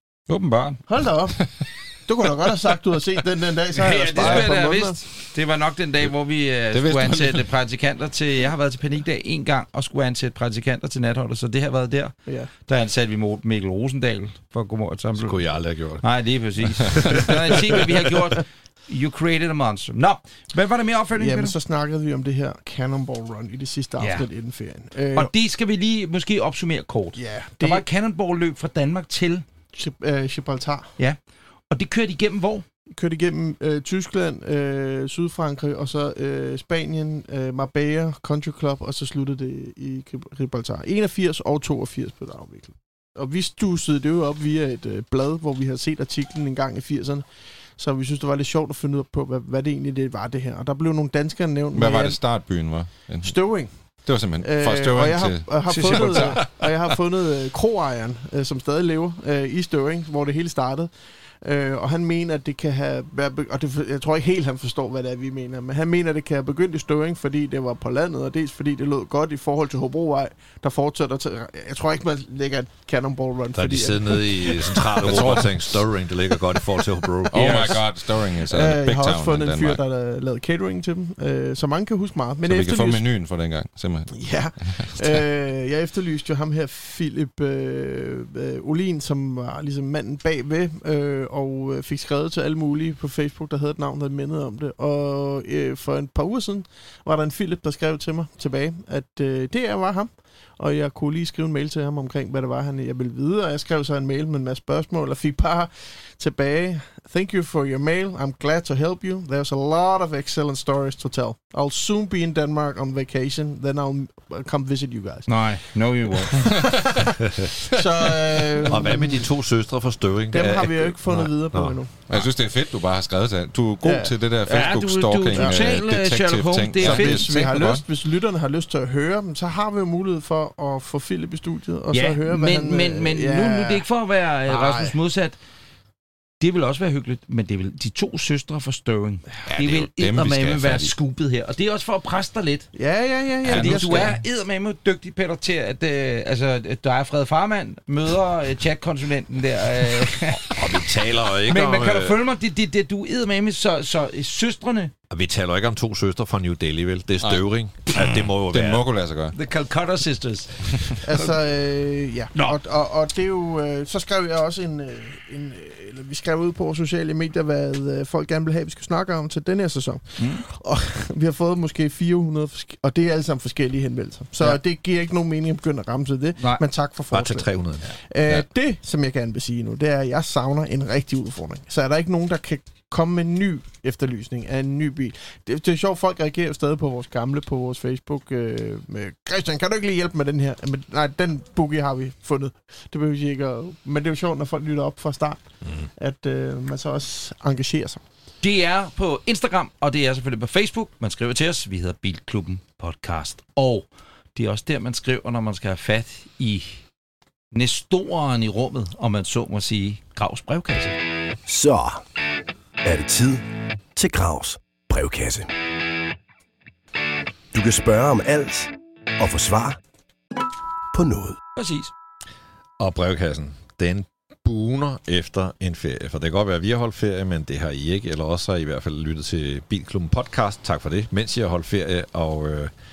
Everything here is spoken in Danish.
Åbenbart. Hold da op. Du kunne da godt have sagt, du havde set den den dag, så Ja, ja, jeg det skulle jeg på da vidst. Det var nok den dag, hvor vi uh, skulle ansætte praktikanter til... Jeg har været til panikdag en gang og skulle ansætte praktikanter til natholdet, så det har været der. Ja. Der ansatte vi Mikkel Rosendal for Godmorgen Det Samle. kunne jeg aldrig have gjort. Nej, det er præcis. Der er en ting, hvad vi har gjort. You created a monster. Nå, hvad var der mere opfølging? Jamen, så snakkede vi om det her Cannonball Run i det sidste Ja. afsnit inden ferien. Øh, Og det skal vi lige måske opsummere kort. ja, Der det var et cannonball-løb fra Danmark til, øh, Gibraltar. Og det kørte igennem hvor? Kørte igennem øh, Tyskland, øh, Sydfrankrig, og så øh, Spanien, øh, Marbella Country Club, og så sluttede det i Gib- Gibraltar. 81 og 82 blev der afviklet. Og vi stussede det jo op via et øh, blad, hvor vi havde set artiklen en gang i 80'erne. Så vi synes, det var lidt sjovt at finde ud af på, hvad, hvad det egentlig det var, det her. Og der blev nogle danskere nævnt. Hvad var det startbyen var? En- Støvring. Det var simpelthen fra Øh, Støvring og jeg har, til... og har til fundet, øh, og jeg har fundet øh, kroejeren, øh, som stadig lever øh, i Støvring, hvor det hele startede. Øh, og han mener, at det kan have... været Og det, jeg tror ikke helt, han forstår, hvad det er, vi mener. Men han mener, at det kan have begyndt i Støvring, fordi det var på landet, og dels fordi det lød godt i forhold til Hobrovej, der fortsætter til... Jeg tror ikke, man lægger et cannonball run, Der er fordi... de siddet nede i centrale Jeg tror- Europa og tænkt, Stirring, det ligger godt i forhold til Hobro. Oh Yes. my god, Støvring is Øh, a jeg big har også town fundet en fyr, der har lavet catering til dem, øh, så mange kan huske meget. Men Så vi jeg kan få efterlyste- menuen for den gang, simpelthen. Ja, øh, jeg efterlyste jo ham her, Philip øh, øh, Olin, som var ligesom manden bagved, øh, og øh, fik skrevet til alle mulige på Facebook, der havde et navn, der mindede om det. Og øh, for en par uger siden var der en Philip, der skrev til mig tilbage, at øh, det er var ham. Og jeg kunne lige skrive en mail til ham omkring, hvad det var, han jeg ville vide. Og jeg skrev så en mail med en masse spørgsmål, og fik bare tilbage. Thank you for your mail. I'm glad to help you. There's a lot of excellent stories to tell. I'll soon be in Denmark on vacation. Then I'll uh, come visit you guys. Nej, no you won't. Så øh, Og hvad med de to søstre fra Støvring? dem har vi jo ikke fundet Nå, videre på nå. endnu. Jeg synes, det er fedt, du bare har skrevet til Du er god Ja. til det der Ja, du- du- du Holmes. detektiv-ting. Det er Så fedt. Hvis, vi har lyst, hvis lytterne har lyst til at høre dem, så har vi jo mulighed for at få Philip i studiet, og så ja, høre, hvad men, han... men, øh, men ja. nu, nu det er ikke for at være øh, Nej. Rasmus modsat. Det vil også være hyggeligt, men det vil de to søstre fra Stirring. Ja, det det vil eddermame være skupet her. Og det er også for at presse dig lidt. Ja, ja, ja. ja, Ja, Fordi nu du er eddermame dygtig, Peter, til at, øh, altså, at der er Fred Farmand, møder øh, chatkonsulenten der. Øh. Og vi taler jo ikke men, om... men kan du øh, følge mig? Det, det, det, du er eddermame, så, så øh, søstrene, og vi taler jo ikke om to søstre fra New Delhi, vel? Det er Støvring. Ja, det må jo Det være... må kunne lade sig gøre. The Calcutta Sisters. Altså, øh, ja. Nå. Og, og, og det er jo... Øh, så skrev jeg også en... Øh, en øh, eller vi skrev ud på vores sociale medier, hvad øh, folk gerne vil have, vi skal snakke om til den her sæson. Mm. Og vi har fået måske 400, forske- og det er alle sammen forskellige henvendelser. Så Ja. det giver ikke nogen mening at begynde at ramme til det. Nej. Men tak for Bare til forslaget. 300. Øh, Ja. Det, som jeg gerne vil sige nu, det er, at jeg savner en rigtig udfordring. Så er der ikke nogen, der kan komme med en ny efterlysning af en ny bil. Det, det er sjovt, folk reagerer jo stadig på vores gamle, på vores Facebook. Øh, med, Christian, kan du ikke lige hjælpe med den her? Men, nej, den boogie har vi fundet. Det behøver vi ikke at, Men det er jo sjovt, når folk lytter op fra start, Mm. at øh, man så også engagerer sig. Det er på Instagram, og det er selvfølgelig på Facebook. Man skriver til os. Vi hedder Bilklubben Podcast. Og det er også der, man skriver, når man skal have fat i nestoren i rummet, om man så må sige, Gravs brevkasse. Så er det tid til Gravs brevkasse. Du kan spørge om alt og få svar på noget. Præcis. Og brevkassen, den buner efter en ferie. For det kan godt være, at vi har holdt ferie, men det har I ikke. Eller også har I i hvert fald lyttet til Bilklubben podcast. Tak for det, mens I har holdt ferie. Og øh,